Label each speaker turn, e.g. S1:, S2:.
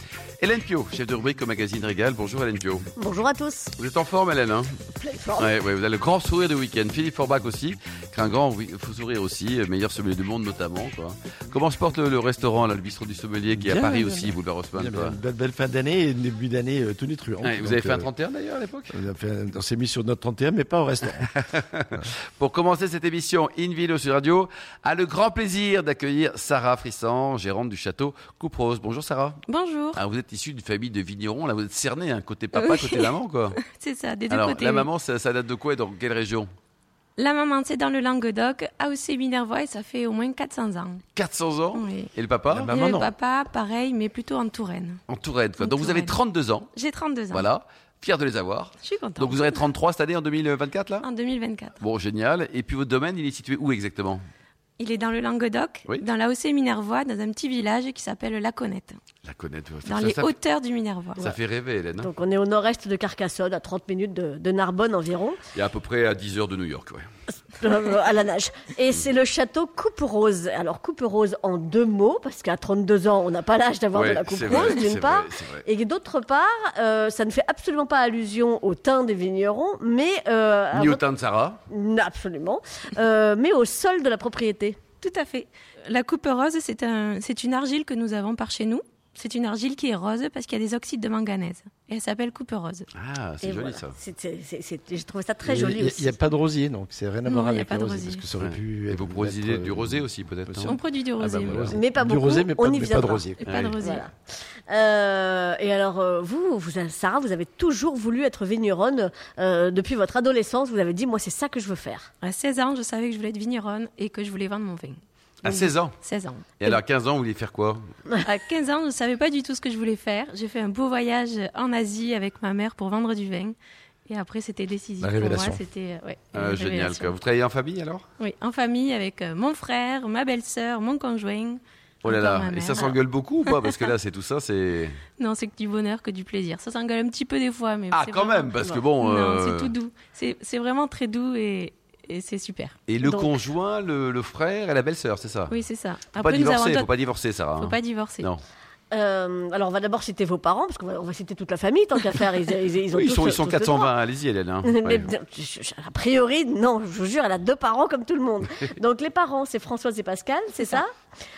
S1: Hélène Pio, chef de rubrique au magazine Régal. Bonjour Hélène Pio.
S2: Bonjour à tous.
S1: Vous êtes en forme Hélène hein
S2: Pleine forme.
S1: Ouais, ouais, vous avez le grand sourire du week-end. Philippe Forbach aussi, qui a un grand oui, faux sourire aussi, euh, meilleur sommelier du monde notamment. Quoi. Comment se porte le, le restaurant, là, le bistrot du sommelier qui est à
S3: Bien,
S1: Paris
S3: bien,
S1: aussi, boulevard Haussmann
S3: Bien,
S1: quoi.
S3: bien, une belle, belle fin d'année et début d'année euh, tenue truand.
S1: Ouais, Vous avez fait un 31 d'ailleurs à l'époque
S3: on s'est mis sur notre 31, mais pas au restaurant.
S1: Pour commencer cette émission InVilo sur Radio, a le grand plaisir d'accueillir Sarah Frissan, gérante du château Couprose. Bonjour Sarah.
S4: Bonjour,
S1: Ah, vous êtes issue d'une famille de vignerons, là vous êtes cerné, hein, côté papa,
S4: Oui.
S1: côté maman quoi.
S4: c'est ça, des deux
S1: Alors
S4: côtés.
S1: la
S4: oui.
S1: maman, ça, ça date de quoi et dans quelle région
S4: La maman, c'est dans le Languedoc, à aussi Minervois, et ça fait au moins 400 ans.
S1: 400 ans
S4: Oui.
S1: Et le papa
S3: La
S4: Et
S3: maman,
S4: le
S3: non.
S4: papa, pareil, mais plutôt en Touraine.
S1: En Touraine. quoi.
S4: En
S1: Donc vous avez
S4: Touraine.
S1: 32 ans,
S4: J'ai 32 ans.
S1: voilà, fier de les avoir.
S4: Je suis contente.
S1: Donc vous aurez 33 cette année en 2024 là
S4: En 2024.
S1: Bon, génial. Et puis votre domaine, il est situé où exactement
S4: Il est dans le Languedoc,
S1: Oui.
S4: dans la haussée Minervois, dans un petit village qui s'appelle La Connette,
S1: La connaître.
S4: dans
S1: ça,
S4: les
S1: ça-
S4: hauteurs du Minervois.
S1: ça fait rêver, Hélène. hein.
S2: Donc on est au nord-est de Carcassonne, à 30 minutes de, de Narbonne environ,
S1: Il y a à peu près à 10 heures de New York, ouais.
S2: euh, à la nage. Et c'est le château Coupe Rose. Alors Coupe Rose en deux mots, parce qu'à 32 ans, on n'a pas l'âge d'avoir de
S1: Ouais,
S2: la Coupe
S1: c'est vrai,
S2: Rose,
S1: c'est
S2: d'une part.
S1: vrai, c'est vrai.
S2: Et d'autre part, euh, ça ne fait absolument pas allusion au teint des vignerons, mais euh, à
S4: Ah,
S1: Ni au
S2: votre-
S1: teint de Sarah.
S2: absolument, euh, mais au sol de la propriété.
S4: Tout à fait. La coupe rose, c'est un, c'est une argile que nous avons par chez nous. C'est une argile qui est rose parce qu'il y a des oxydes de manganèse. Et elle s'appelle coupe rose.
S1: Ah, c'est
S2: Et
S1: joli
S2: voilà.
S1: ça.
S2: C'est- c'est- c'est- c'est- J'ai trouvé ça très
S3: Et
S2: joli
S3: Il
S2: aussi.
S3: n'y a, pas de rosier, donc c'est rien à
S4: Non,
S3: voir
S4: il y a
S3: avec
S4: pas
S3: le
S4: de
S3: rosier,
S4: rosier.
S3: parce que ça aurait
S1: Ouais.
S3: pu.
S1: Et
S3: être-
S1: vous produisez
S3: être,
S1: du
S3: euh,
S1: rosé aussi, peut-être.
S3: Bien
S1: non
S4: On produit du
S3: Ah
S4: rosé.
S3: bah
S4: oui.
S3: voilà.
S2: Mais pas
S3: Du
S2: beaucoup,
S3: rosé, mais pas,
S2: on y
S3: mais pas de
S2: viendra.
S3: rosier.
S4: Et pas de
S1: Ouais.
S4: rosé.
S2: Voilà. Euh, et alors, euh, vous, vous, Sarah, vous avez toujours voulu être vigneronne euh, depuis votre adolescence. Vous avez dit, moi, c'est ça que je veux faire.
S4: À 16 ans, je savais que je voulais être vigneronne et que je voulais vendre mon vin.
S1: À 16 ans.
S4: 16 ans.
S1: Et alors, à 15 ans, vous voulez faire quoi
S4: À 15 ans, je ne savais pas du tout ce que je voulais faire. J'ai fait un beau voyage en Asie avec ma mère pour vendre du vin. Et après, c'était décisif
S3: La
S4: pour moi.
S3: révélation.
S4: C'était euh, ouais,
S1: Euh,
S4: une
S1: Génial.
S4: révélation.
S1: quoi. Vous travaillez en famille alors
S4: Oui, en famille avec euh, mon frère, ma belle-sœur, mon conjoint.
S1: Oh là
S4: encore
S1: là.
S4: ma
S1: Et
S4: mère. Ah,
S1: ça s'engueule beaucoup ou pas Parce que là, c'est tout ça, c'est.
S4: Non, c'est que du bonheur, que du plaisir. Ça s'engueule un petit peu des fois, mais
S1: Ah,
S4: c'est
S1: quand
S4: vraiment-
S1: même, parce que bon.
S4: Non,
S1: euh,
S4: c'est tout doux. C'est c'est vraiment très doux et, et c'est super.
S1: Et le
S2: Donc-
S1: conjoint, le, le frère et la belle-sœur, c'est ça
S4: Oui, c'est ça.
S1: Faut pas divorcer,
S4: d'autres-
S1: faut pas divorcer, Sarah.
S4: Faut
S1: hein.
S4: pas divorcer.
S1: Non.
S2: Euh, alors, on va d'abord citer vos parents, parce qu'on va, on va citer toute la famille, tant qu'à faire. Ils, ils, ils ont
S1: Oui, ils
S2: tous- euh,
S1: sont, ils sont
S2: tous le droit.
S1: 420, allez-y Hélène. hein.
S2: Mais,
S1: Ouais.
S2: bien, je- je- a priori, non, je vous jure, elle a deux parents comme tout le monde. Donc les parents, c'est Françoise et Pascal, c'est ça.